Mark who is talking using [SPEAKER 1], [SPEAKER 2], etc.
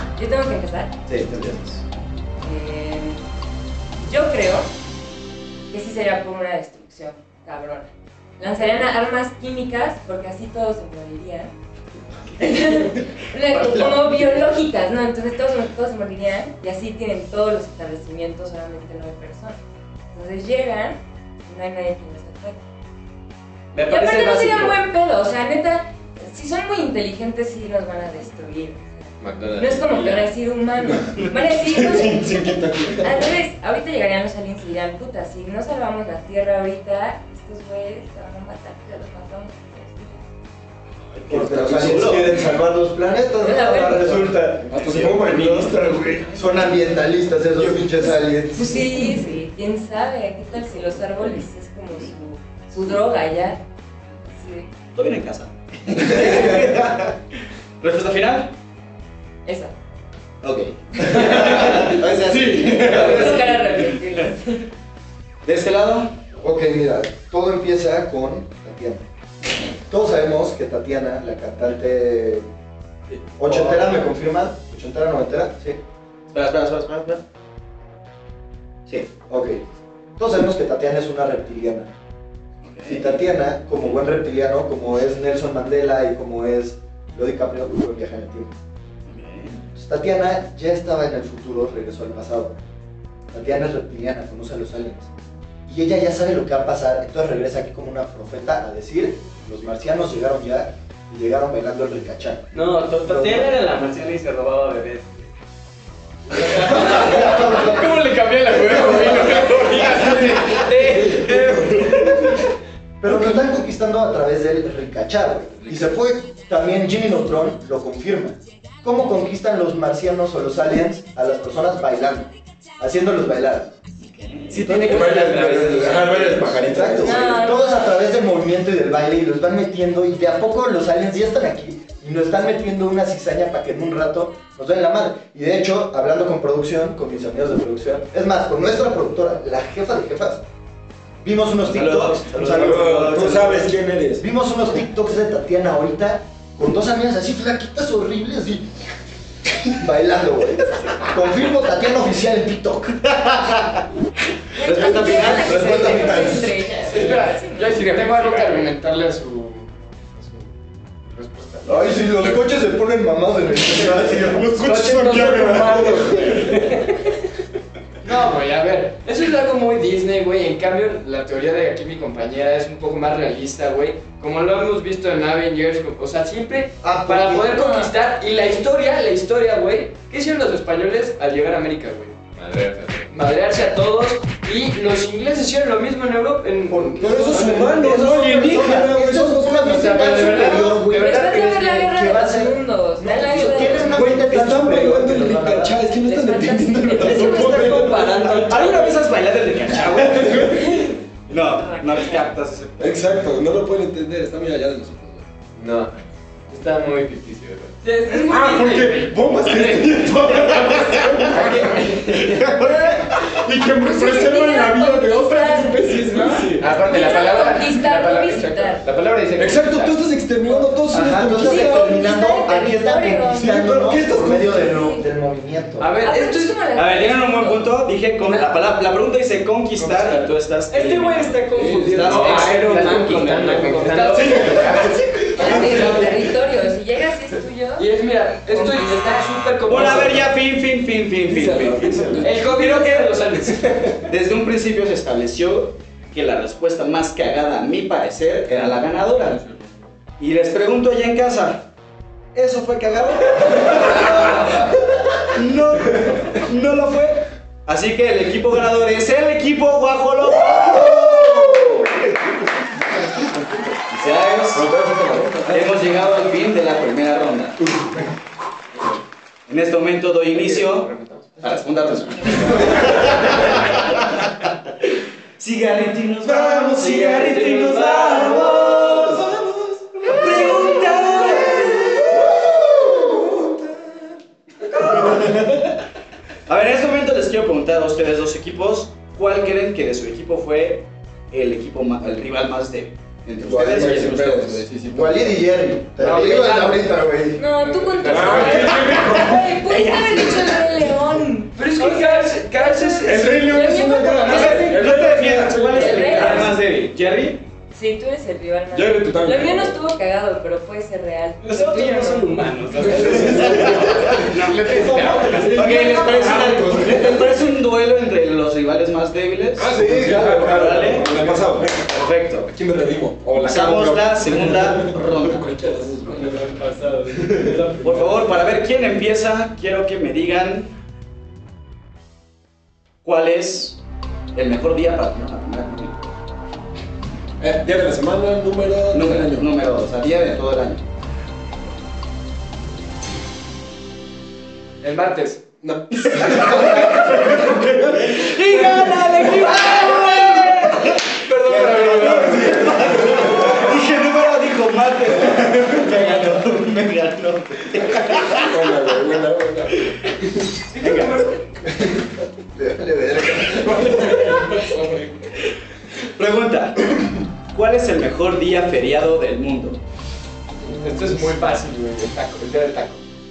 [SPEAKER 1] Yo tengo que empezar.
[SPEAKER 2] Sí, tendríamos.
[SPEAKER 1] Eh, yo creo que sí sería por una destrucción, cabrona. Lanzarían armas químicas porque así todos se morirían. No, como biológicas, ¿no? Entonces todos, se- todos se morirían y así tienen todos los establecimientos, solamente nueve personas. Entonces llegan y no hay nadie que los ataque.
[SPEAKER 3] Me
[SPEAKER 1] Y aparte
[SPEAKER 3] parece
[SPEAKER 1] no sería
[SPEAKER 3] básico.
[SPEAKER 1] buen pedo, o sea, neta, si son muy inteligentes sí los van a destruir. o sea. No es como que residuo humano. Van a decir, no sé, al revés, ahorita llegarían los aliens y dirán, puta, si no salvamos la Tierra ahorita, estos güeyes se van a matar, ya los matamos.
[SPEAKER 4] Que los aliens quieren salvar los planetas, ¿no?
[SPEAKER 1] Está bueno.
[SPEAKER 4] Ahora resulta.
[SPEAKER 5] Hasta se pongo el ministro, güey.
[SPEAKER 4] Son ambientalistas esos pinches aliens.
[SPEAKER 1] Pues sí, sí, quién sabe, qué tal si los árboles es como su, su droga ya. Sí,
[SPEAKER 2] Todo bien en casa. ¿Respuesta final?
[SPEAKER 1] esa.
[SPEAKER 2] Ok. O sea, sí.
[SPEAKER 1] Tengo que arrepentirlos.
[SPEAKER 2] De este lado,
[SPEAKER 4] Ok, mira, todo empieza con Tatiana. Todos sabemos que Tatiana, la cantante ochentera, ¿me confirma? ¿Ochentera, noventera? Sí.
[SPEAKER 2] espera, espera, espera, espera. espera. Sí.
[SPEAKER 4] Ok. Todos sabemos que Tatiana es una reptiliana. Y Tatiana, como buen reptiliano, como es Nelson Mandela y como es Leo DiCaprio, fue viaje en el tiempo. Entonces, Tatiana ya estaba en el futuro, regresó al pasado. Tatiana es reptiliana, conoce a los aliens. Y ella ya sabe lo que va a pasar, entonces regresa aquí como una profeta a decir, los marcianos llegaron ya y llegaron bailando el ricachán.
[SPEAKER 3] No, T- Tatiana era la marciana y se robaba bebés.
[SPEAKER 6] ¿Cómo le cambié la juego?
[SPEAKER 4] Pero nos están conquistando a través del ricachado. Y se fue también Jimmy Neutron, lo confirma. ¿Cómo conquistan los marcianos o los aliens a las personas bailando? Haciéndolos bailar.
[SPEAKER 3] Sí, tiene que
[SPEAKER 5] Baila el-
[SPEAKER 3] ser.
[SPEAKER 5] ajá, baila el pajarito.
[SPEAKER 4] Exacto.
[SPEAKER 1] No, no.
[SPEAKER 4] Todos a través del movimiento y del baile y los van metiendo y de a poco los aliens ya están aquí y nos están metiendo una cizaña para que en un rato nos den la madre. Y de hecho, hablando con producción, con mis amigos de producción, es más, con nuestra productora, la jefa de jefas, vimos unos
[SPEAKER 2] Saludos,
[SPEAKER 4] TikToks. un
[SPEAKER 2] saludos,
[SPEAKER 4] saludo.
[SPEAKER 2] saludos.
[SPEAKER 5] Tú sabes quién eres.
[SPEAKER 4] Vimos unos TikToks de Tatiana ahorita con dos amigas así flaquitas horribles y bailando, güey. Confirmo Tatiana oficial en TikTok.
[SPEAKER 2] Respuesta final, respuesta final.
[SPEAKER 7] Espera, yo sí tengo algo que argumentarle a su.
[SPEAKER 4] Ay, si los coches se ponen mamados en el gimnasio. Los
[SPEAKER 3] Coches no son humanos.
[SPEAKER 7] No, güey, a ver, eso es algo muy Disney, güey. En cambio, la teoría de aquí mi compañera es un poco más realista, güey. Como lo hemos visto en Avengers, o sea, siempre
[SPEAKER 4] Ah,
[SPEAKER 7] para
[SPEAKER 4] porque-
[SPEAKER 7] poder conquistar. Y la historia, la historia, güey. ¿Qué hicieron los españoles al llegar a América, güey? Madrearse a todos. Y los ingleses hicieron lo mismo en Europa. En...
[SPEAKER 5] Pero esos humanos, no alienígenas, güey. Esos no
[SPEAKER 4] personas,
[SPEAKER 7] O sea, pero de verdad, de
[SPEAKER 1] Pero
[SPEAKER 7] verdad
[SPEAKER 1] después de ver la
[SPEAKER 7] pensé-
[SPEAKER 1] guerra
[SPEAKER 4] que
[SPEAKER 1] de
[SPEAKER 4] va a
[SPEAKER 1] los
[SPEAKER 4] ser-
[SPEAKER 1] mundos,
[SPEAKER 4] No,
[SPEAKER 1] la guerra de
[SPEAKER 4] tienes
[SPEAKER 1] los
[SPEAKER 4] una-
[SPEAKER 1] mundos.
[SPEAKER 5] Güey, te están bailando el ricachá. Es que no
[SPEAKER 1] Les
[SPEAKER 5] están
[SPEAKER 1] falta
[SPEAKER 5] entendiendo lo
[SPEAKER 1] así.
[SPEAKER 5] que están
[SPEAKER 1] Eso no está
[SPEAKER 7] Ah,
[SPEAKER 5] comparando.
[SPEAKER 1] comparando.
[SPEAKER 2] ¿Alguna vez has bailado el de cachao? No, no les captas ese.
[SPEAKER 5] Exacto, no lo pueden entender. Está muy allá de nosotros, güey.
[SPEAKER 6] No, está muy ficticio, güey.
[SPEAKER 7] Sí, es- es muy
[SPEAKER 4] Ah,
[SPEAKER 7] Disney.
[SPEAKER 4] porque bombas que destruyen toda Y Pues que me preservan la vida de otras especies, ¿no?
[SPEAKER 6] Aparte, la
[SPEAKER 1] Quiero
[SPEAKER 6] palabra.
[SPEAKER 1] conquistar,
[SPEAKER 6] la, palabra
[SPEAKER 1] conquistar.
[SPEAKER 6] exacto, la palabra dice.
[SPEAKER 5] Exacto, tú
[SPEAKER 6] conquistar.
[SPEAKER 5] estás exterminando a todos
[SPEAKER 4] pues, Ajá,
[SPEAKER 5] sus
[SPEAKER 4] entonces
[SPEAKER 1] Sí,
[SPEAKER 4] terminando,
[SPEAKER 1] conquistar el
[SPEAKER 4] aquí está
[SPEAKER 1] territorio.
[SPEAKER 4] conquistándonos
[SPEAKER 5] Sí, pero
[SPEAKER 4] por
[SPEAKER 5] ¿qué estás
[SPEAKER 4] medio del,
[SPEAKER 1] conquistando?
[SPEAKER 4] del movimiento.
[SPEAKER 7] A ver,
[SPEAKER 1] Aparte,
[SPEAKER 7] esto
[SPEAKER 1] es
[SPEAKER 7] es.
[SPEAKER 1] como la-
[SPEAKER 2] A ver, llegan a un buen punto. Dije, con la, palabra, la pregunta dice conquistar y tú estás.
[SPEAKER 7] Este güey está confundido.
[SPEAKER 2] Estás
[SPEAKER 6] No,
[SPEAKER 2] exero,
[SPEAKER 6] estás
[SPEAKER 2] man,
[SPEAKER 6] conquistando,
[SPEAKER 2] con-
[SPEAKER 6] conquistando.
[SPEAKER 1] El territorio, si llegas y es tuyo.
[SPEAKER 7] Y es, mira, esto está súper complicado.
[SPEAKER 2] Bueno, a ver, ya, fin, fin, fin, fin, fin.
[SPEAKER 5] Piénsalo,
[SPEAKER 2] fin,
[SPEAKER 5] piénsalo.
[SPEAKER 2] fin.
[SPEAKER 7] El gobierno que los aliens.
[SPEAKER 2] Desde un principio se estableció que la respuesta más cagada, a mi parecer, era la ganadora. Y les pregunto allá en casa, ¿eso fue cagado? no, no lo fue. Así que el equipo ganador es el equipo Guajolo. Felicidades. Hemos llegado al fin de la primera ronda. En este momento doy inicio a la segunda ronda. Cigarrito y nos vamos, cigarrito y nos vamos. Pregunta. A ver, en este momento les quiero preguntar a ustedes dos equipos, ¿cuál creen que de su equipo fue el equipo ma- el rival más débil? Entre ustedes y entre ustedes.
[SPEAKER 4] Walid y Jerry. Te lo
[SPEAKER 7] No,
[SPEAKER 4] digo desde
[SPEAKER 7] claro.
[SPEAKER 4] ahorita, güey.
[SPEAKER 1] No, tú contestas. Güey, Pudiste haber dicho el Rey León.
[SPEAKER 7] Pero es que Cars, Cars es.
[SPEAKER 5] El Rey León es una gran-
[SPEAKER 2] A ver, no te defiendas, ¿cuál es el
[SPEAKER 1] El
[SPEAKER 2] rival
[SPEAKER 1] Rey.
[SPEAKER 2] más débil? ¿Jerry?
[SPEAKER 1] Sí, tú eres el rival más.
[SPEAKER 5] Yo creo que tú
[SPEAKER 1] Lo
[SPEAKER 5] también.
[SPEAKER 1] mío no estuvo cagado, pero puede ser real.
[SPEAKER 3] Los otros no son humanos. o sea,
[SPEAKER 4] "Ah,
[SPEAKER 2] Ok, ¿les parece, una- ¿les parece un duelo entre los rivales más débiles? Pues
[SPEAKER 5] Ah, sí, claro, claro.
[SPEAKER 2] Dale.
[SPEAKER 5] La pasado.
[SPEAKER 2] Perfecto.
[SPEAKER 5] Aquí me redimo. O la cago,
[SPEAKER 2] Pasamos
[SPEAKER 5] pero-
[SPEAKER 2] la segunda ronda.
[SPEAKER 5] Cualquiera de esos, güey.
[SPEAKER 3] lo han pasado. Esa-
[SPEAKER 2] Por favor, para ver quién empieza, quiero que me digan cuál es el mejor día para tener una primera comunión.
[SPEAKER 5] Eh, Día de la semana, número del
[SPEAKER 2] Número,
[SPEAKER 5] año.
[SPEAKER 2] número dos, a día de todo el año.
[SPEAKER 7] El martes.
[SPEAKER 5] No.
[SPEAKER 2] ¡Y gana el equipo!
[SPEAKER 7] Perdón,
[SPEAKER 2] Dije número, dijo mate. Me ganó, me ganó.
[SPEAKER 5] Buena, güey, buena, buena.
[SPEAKER 4] Déjale ver.
[SPEAKER 2] Pregunta: ¿Cuál es el mejor día feriado del mundo?
[SPEAKER 7] Esto es muy fácil, güey. El taco, el día del taco.